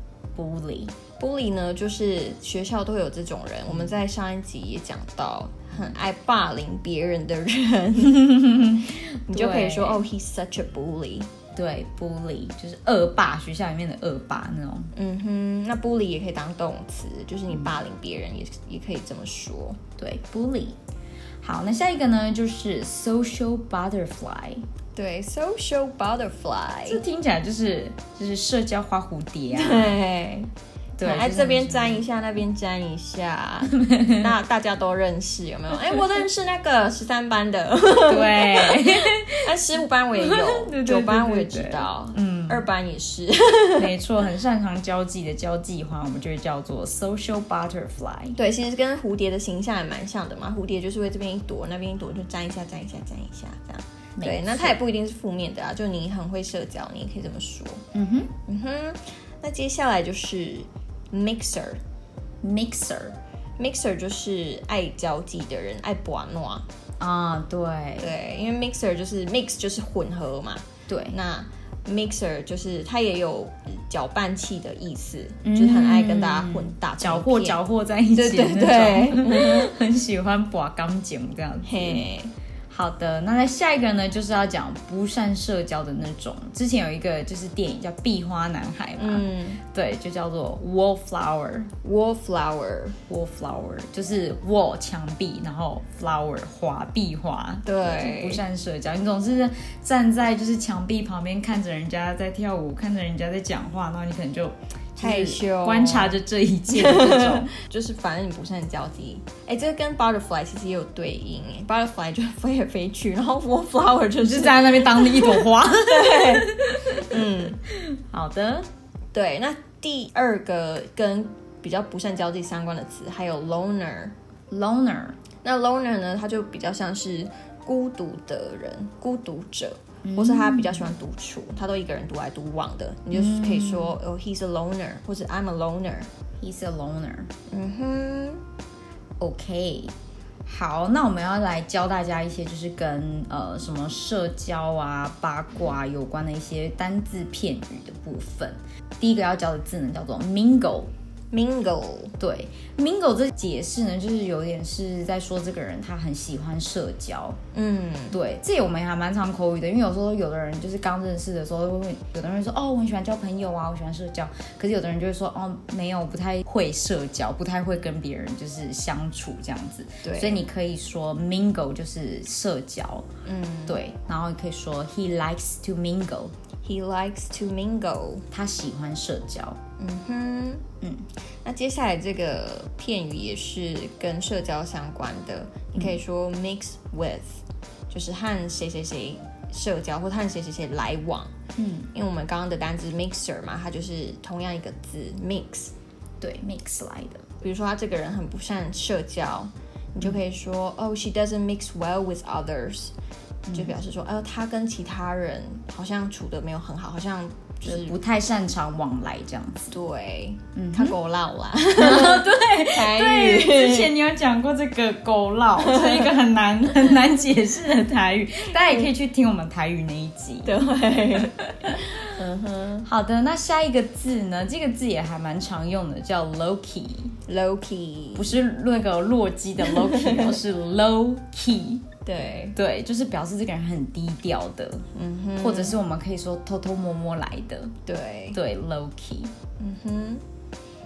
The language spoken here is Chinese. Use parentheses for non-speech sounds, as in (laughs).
，bully， bully 呢，就是学校都会有这种人。我们在上一集也讲到，很爱霸凌别人的人， (laughs) 你就可以说对哦、h e s such a bully。对，bully 就是恶霸，学校里面的恶霸那种。嗯哼，那 bully 也可以当动词，就是你霸凌别人也也可以这么说。对，bully。好，那下一个呢，就是 social butterfly，对，social butterfly，这听起来就是就是社交花蝴蝶啊，对，对，哎，就是这边沾一下，那边沾一 (laughs) 下，那大家都认识有没有？哎，我认识那个十三班的， (laughs) 对， (laughs) 哎，十五班我也对对对有，九班我也对知对道，嗯，二班也是，没错，很擅长交际的交际花，我们就会叫做 social butterfly。对，其实跟蝴蝶的形象也蛮像的嘛，蝴蝶就是会这边一朵，那边一朵，就沾一下，沾一下，沾一下这样。对，那它也不一定是负面的啊，就你很会社交，你也可以这么说。嗯哼嗯哼，那接下来就是 mixer。 ，mixer Mixer 就是爱交际的人，爱玩闹。啊，对对，因为 mixer 就是 mix 就是混合嘛，对那 mixer 就是它也有搅拌器的意思，就是很爱跟大家混打成嗯搅和一片搅和在一起对对那种， (laughs) 对很喜欢把钢琴这样子。嘿，好的，那在下一个呢，就是要讲不善社交的那种。之前有一个就是电影叫《壁花男孩》嘛，嗯对，就叫做 Wallflower。 ，wallflower， Wallflower 就是 wall 墙壁，然后 flower 花壁花。对不善社交，你总是站在就是墙壁旁边看着人家在跳舞，看着人家在讲话，然后你可能就就是害羞观察着这一切的这种。 (laughs) (laughs) 就是反正你不善交际。哎，这个跟 butterfly 其实也有对应哎，butterfly 就是飞来飞去，然后 wallflower 就就是是在那边当一朵 (laughs) 花。嗯，好的， (laughs) 对。那第二个跟比较不善交际相关的词还有 loner。 loner，那 loner 呢，它就比较像是孤独的人、孤独者，嗯或是他比较喜欢独处，他都一个人独来独往的，你就是可以说嗯哦、h e s a loner，或者 I'm a loner。 He's a loner。嗯哼， OK，好，那我们要来教大家一些就是跟呃什么社交啊、八卦有关的一些单字片语的部分。第一个要教的字呢叫做 mingle。 mingle，对，mingle 这解释呢，就是有点是在说这个人他很喜欢社交，嗯，对，这也我们还蛮常口语的，因为有时候有的人就是刚认识的时候，会问有的人说哦，我很喜欢交朋友啊，我喜欢社交，可是有的人就会说哦，没有，不太会社交，不太会跟别人就是相处这样子。对所以你可以说 mingle 就是社交，嗯，对，然后你可以说 he likes to mingle， He likes to mingle。他喜欢社交。嗯哼，嗯。那接下来这个片语也是跟社交相关的，你可以说 mix with，就是和谁谁谁社交，或和谁谁谁来往。嗯，因为我们刚刚的单词 mixer 嘛，它就是同样一个字 mix。对，mix 来的。比如说他这个人很不善社交，你就可以说、哦，she doesn't mix well with others，、就表示说，哦，他跟其他人好像处的没有很好，好像就就是是不太擅长往来这样子。对，嗯，他狗闹 (laughs) 啦，对 (laughs) 台对，语之前你有讲过这个“狗 (laughs) 闹”是一个很难很难解释的台语，大家也可以去听我们台语那一集。嗯对，好的，那下一个字呢？这个字也还蛮常用的，叫 “Loki”， ，Loki，不是那个洛基 (laughs) 的 Loki，而是 Loki。对，对，就是表示这个人很低调的，嗯哼，或者是我们可以说偷偷摸摸来的。对，对，Loki。嗯哼，